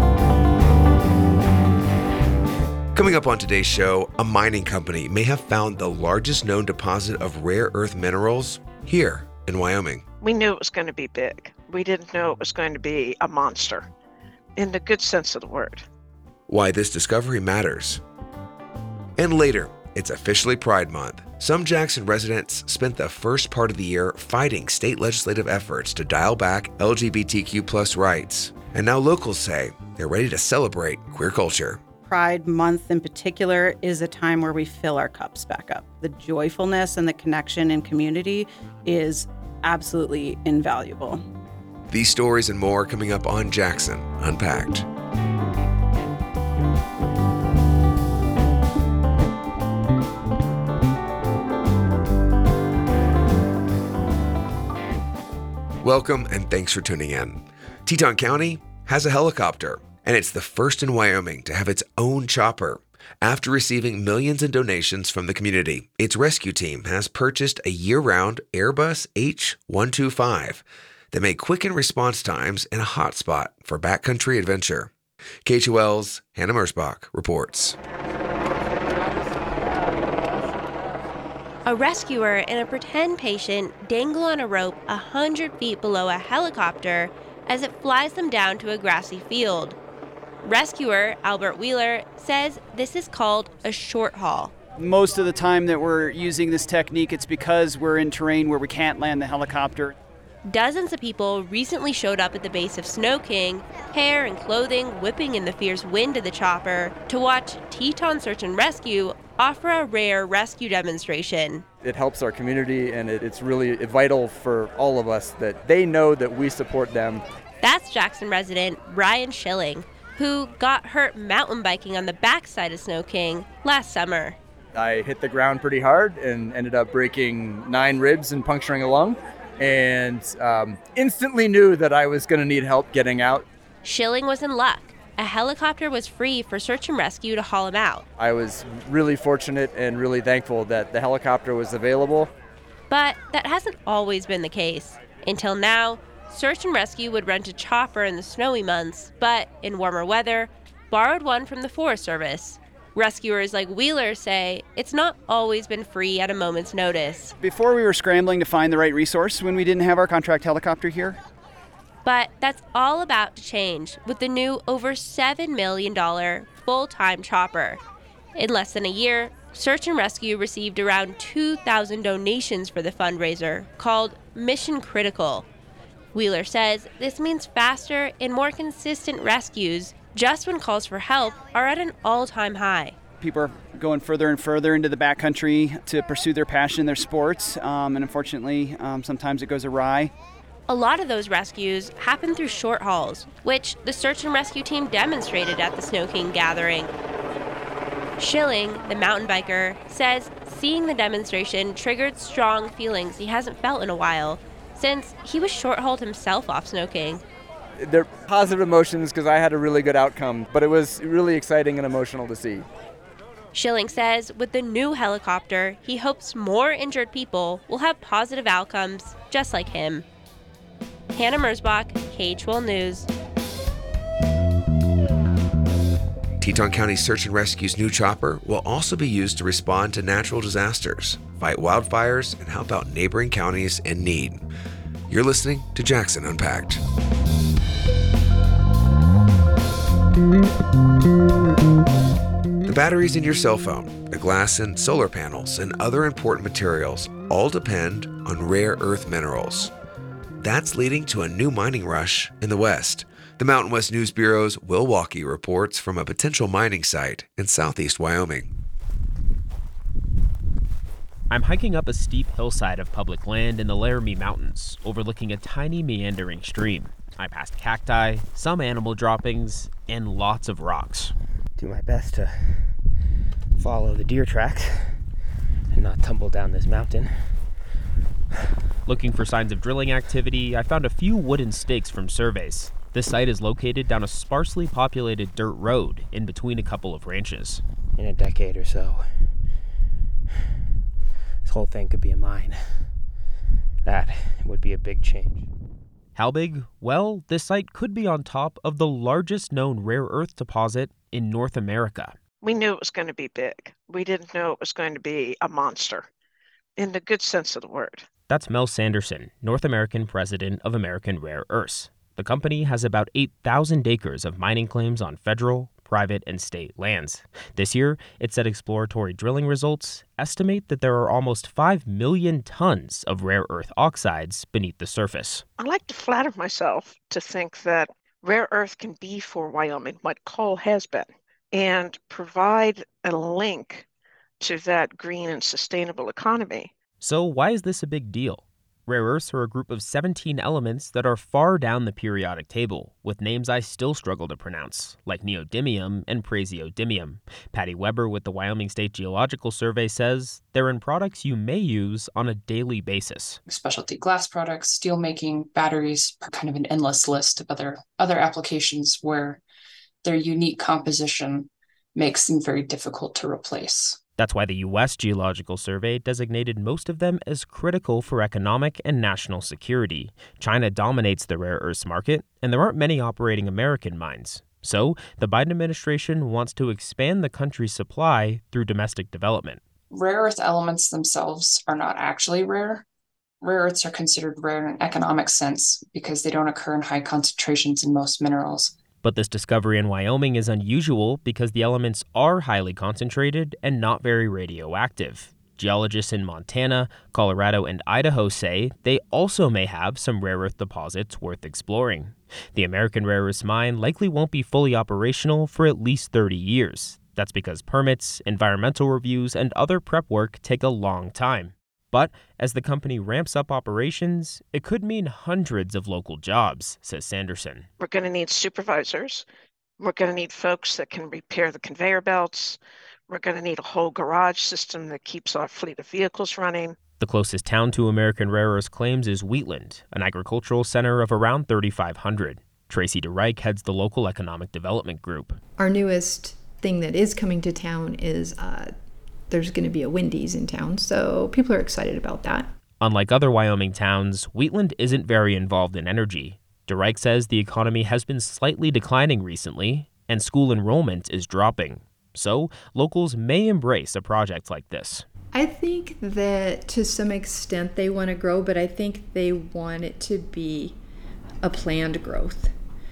Coming up on today's show, a mining company may have found the largest known deposit of rare earth minerals here in Wyoming. We knew it was going to be big. We didn't know it was going to be a monster in the good sense of the word. Why this discovery matters. And later, it's officially Pride Month. Some Jackson residents spent the first part of the year fighting state legislative efforts to dial back LGBTQ plus rights. And now locals say they're ready to celebrate queer culture. Pride Month in particular is a time where we fill our cups back up. The joyfulness and the connection and community is absolutely invaluable. These stories and more coming up on Jackson Unpacked. Welcome and thanks for tuning in. Teton County has a helicopter and it's the first in Wyoming to have its own chopper. After receiving millions in donations from the community, its rescue team has purchased a year round Airbus H 125 that may quicken response times in a hotspot for backcountry adventure. KHOL's Hannah Mersbach reports. A rescuer and a pretend patient dangle on a rope a hundred feet below a helicopter as it flies them down to a grassy field. Rescuer Albert Wheeler says this is called a short haul. Most of the time that we're using this technique, it's because we're in terrain where we can't land the helicopter. Dozens of people recently showed up at the base of Snow King, hair and clothing whipping in the fierce wind of the chopper, to watch Teton Search and Rescue offer a rare rescue demonstration. It helps our community and it's really vital for all of us that they know that we support them. That's Jackson resident Ryan Schilling, who got hurt mountain biking on the backside of Snow King last summer. I hit the ground pretty hard and ended up breaking nine ribs and puncturing a lung, and um, instantly knew that I was going to need help getting out. Schilling was in luck. A helicopter was free for search and rescue to haul him out. I was really fortunate and really thankful that the helicopter was available. But that hasn't always been the case. Until now, Search and rescue would rent a chopper in the snowy months, but in warmer weather, borrowed one from the Forest Service. Rescuers like Wheeler say it's not always been free at a moment's notice. Before we were scrambling to find the right resource when we didn't have our contract helicopter here. But that's all about to change with the new over $7 million full time chopper. In less than a year, Search and Rescue received around 2,000 donations for the fundraiser called Mission Critical. Wheeler says this means faster and more consistent rescues just when calls for help are at an all time high. People are going further and further into the backcountry to pursue their passion, their sports, um, and unfortunately, um, sometimes it goes awry. A lot of those rescues happen through short hauls, which the search and rescue team demonstrated at the Snow King gathering. Schilling, the mountain biker, says seeing the demonstration triggered strong feelings he hasn't felt in a while since he was short hauled himself off Snow King. They're positive emotions because I had a really good outcome, but it was really exciting and emotional to see. Schilling says with the new helicopter, he hopes more injured people will have positive outcomes just like him. Hannah Mersbach, KHOL News. Teton County Search and Rescue's new chopper will also be used to respond to natural disasters, fight wildfires, and help out neighboring counties in need. You're listening to Jackson Unpacked. The batteries in your cell phone, the glass and solar panels, and other important materials all depend on rare earth minerals. That's leading to a new mining rush in the West. The Mountain West News Bureau's Will Walkey reports from a potential mining site in southeast Wyoming. I'm hiking up a steep hillside of public land in the Laramie Mountains, overlooking a tiny meandering stream. I passed cacti, some animal droppings, and lots of rocks. Do my best to follow the deer tracks and not tumble down this mountain. Looking for signs of drilling activity, I found a few wooden stakes from surveys. This site is located down a sparsely populated dirt road in between a couple of ranches. In a decade or so, this whole thing could be a mine. That would be a big change. How big? Well, this site could be on top of the largest known rare earth deposit in North America. We knew it was going to be big. We didn't know it was going to be a monster in the good sense of the word. That's Mel Sanderson, North American president of American Rare Earths. The company has about 8,000 acres of mining claims on federal, private, and state lands. This year, it said exploratory drilling results estimate that there are almost 5 million tons of rare earth oxides beneath the surface. I like to flatter myself to think that rare earth can be for Wyoming what coal has been and provide a link to that green and sustainable economy. So, why is this a big deal? Rare earths are a group of 17 elements that are far down the periodic table, with names I still struggle to pronounce, like neodymium and praseodymium. Patty Weber with the Wyoming State Geological Survey says they're in products you may use on a daily basis. Specialty glass products, steel making, batteries kind of an endless list of other other applications where their unique composition makes them very difficult to replace. That's why the U.S. Geological Survey designated most of them as critical for economic and national security. China dominates the rare earths market, and there aren't many operating American mines. So, the Biden administration wants to expand the country's supply through domestic development. Rare earth elements themselves are not actually rare. Rare earths are considered rare in an economic sense because they don't occur in high concentrations in most minerals. But this discovery in Wyoming is unusual because the elements are highly concentrated and not very radioactive. Geologists in Montana, Colorado, and Idaho say they also may have some rare earth deposits worth exploring. The American Rare Earths mine likely won't be fully operational for at least 30 years. That's because permits, environmental reviews, and other prep work take a long time. But as the company ramps up operations, it could mean hundreds of local jobs, says Sanderson. We're going to need supervisors. We're going to need folks that can repair the conveyor belts. We're going to need a whole garage system that keeps our fleet of vehicles running. The closest town to American Rare Earths claims is Wheatland, an agricultural center of around 3,500. Tracy DeReich heads the local economic development group. Our newest thing that is coming to town is uh, there's going to be a Wendy's in town, so people are excited about that. Unlike other Wyoming towns, Wheatland isn't very involved in energy. DeReich says the economy has been slightly declining recently, and school enrollment is dropping. So, locals may embrace a project like this. I think that to some extent they want to grow, but I think they want it to be a planned growth.